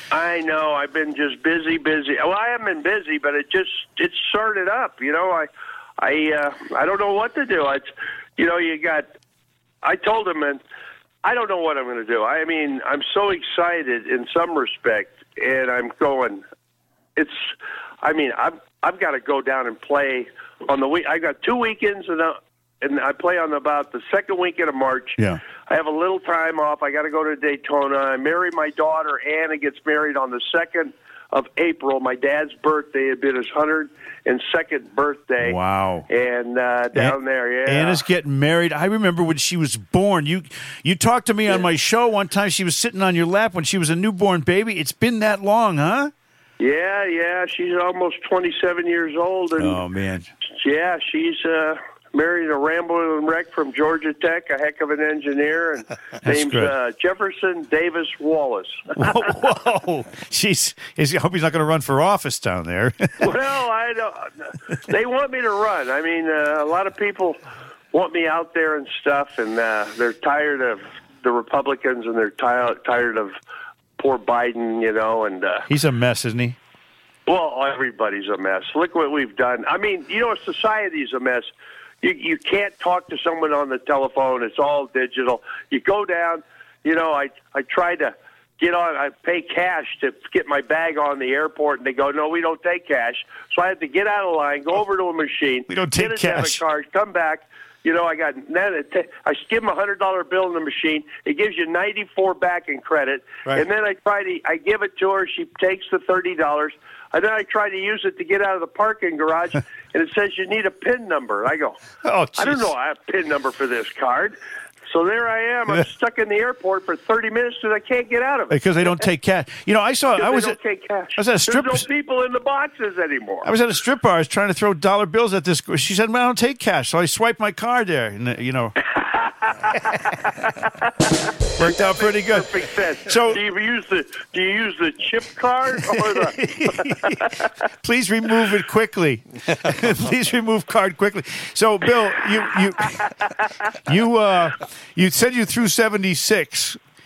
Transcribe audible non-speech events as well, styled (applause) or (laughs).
I know. I've been just busy, busy. Well, I haven't been busy, but it just it started up. You know, I, I, uh, I don't know what to do. It's, you know, you got. I told him, and I don't know what I'm going to do. I mean, I'm so excited in some respect, and I'm going. It's, I mean, I've I've got to go down and play on the week. I got two weekends, and I, and I play on about the second weekend of March. Yeah. I have a little time off. I got to go to Daytona. I marry my daughter Anna. Gets married on the second of April. My dad's birthday had been his hundred and second birthday. Wow. And uh, down An- there, yeah. Anna's getting married. I remember when she was born. You you talked to me on my show one time. She was sitting on your lap when she was a newborn baby. It's been that long, huh? yeah, yeah. She's almost twenty-seven years old, and Oh man. yeah, she's uh, married a rambling wreck from Georgia Tech, a heck of an engineer, and named good. uh, Jefferson Davis Wallace. (laughs) Whoa, whoa. She's is I hope he's not going to run for office down there. (laughs) well, I don't. They want me to run. I mean, uh, a lot of people want me out there and stuff, and uh, they're tired of the Republicans, and they're ti- tired of poor Biden, you know, and. Uh, he's a mess, isn't he? well, everybody's a mess. Look what we've done. I mean, you know, society's a mess. You you can't talk to someone on the telephone. It's all digital. You go down. You know, I I tried to get on. I pay cash to get my bag on the airport, and they go, "No, we don't take cash." So I had to get out of line, go over to a machine, We don't get take a cash. debit card, come back. You know, I got then it ta- I give them a hundred dollar bill in the machine. It gives you ninety four back in credit, Right. and then I try to I give it to her. She takes the thirty dollars, and then I try to use it to get out of the parking (laughs) garage, and it says you need a pin number. I go, Oh, I don't jeez. know. I have a pin number for this card. So there (laughs) I am. I'm stuck in the airport for thirty minutes, and I can't get out of it. because they don't take cash. You know, I saw. I was they at, don't take cash. I was at a strip. There's no people in the boxes anymore. I was at a strip bar. I was trying to throw dollar bills at this. girl. She said, "Man, I don't take cash." So I swiped my card there, and uh, you (laughs) know, worked out pretty good. perfect sense. So- do you use the do you use the chip card or the? Please remove it quickly. (laughs) Please remove card quickly. So, Bill, you you you uh, you said you threw seventy six.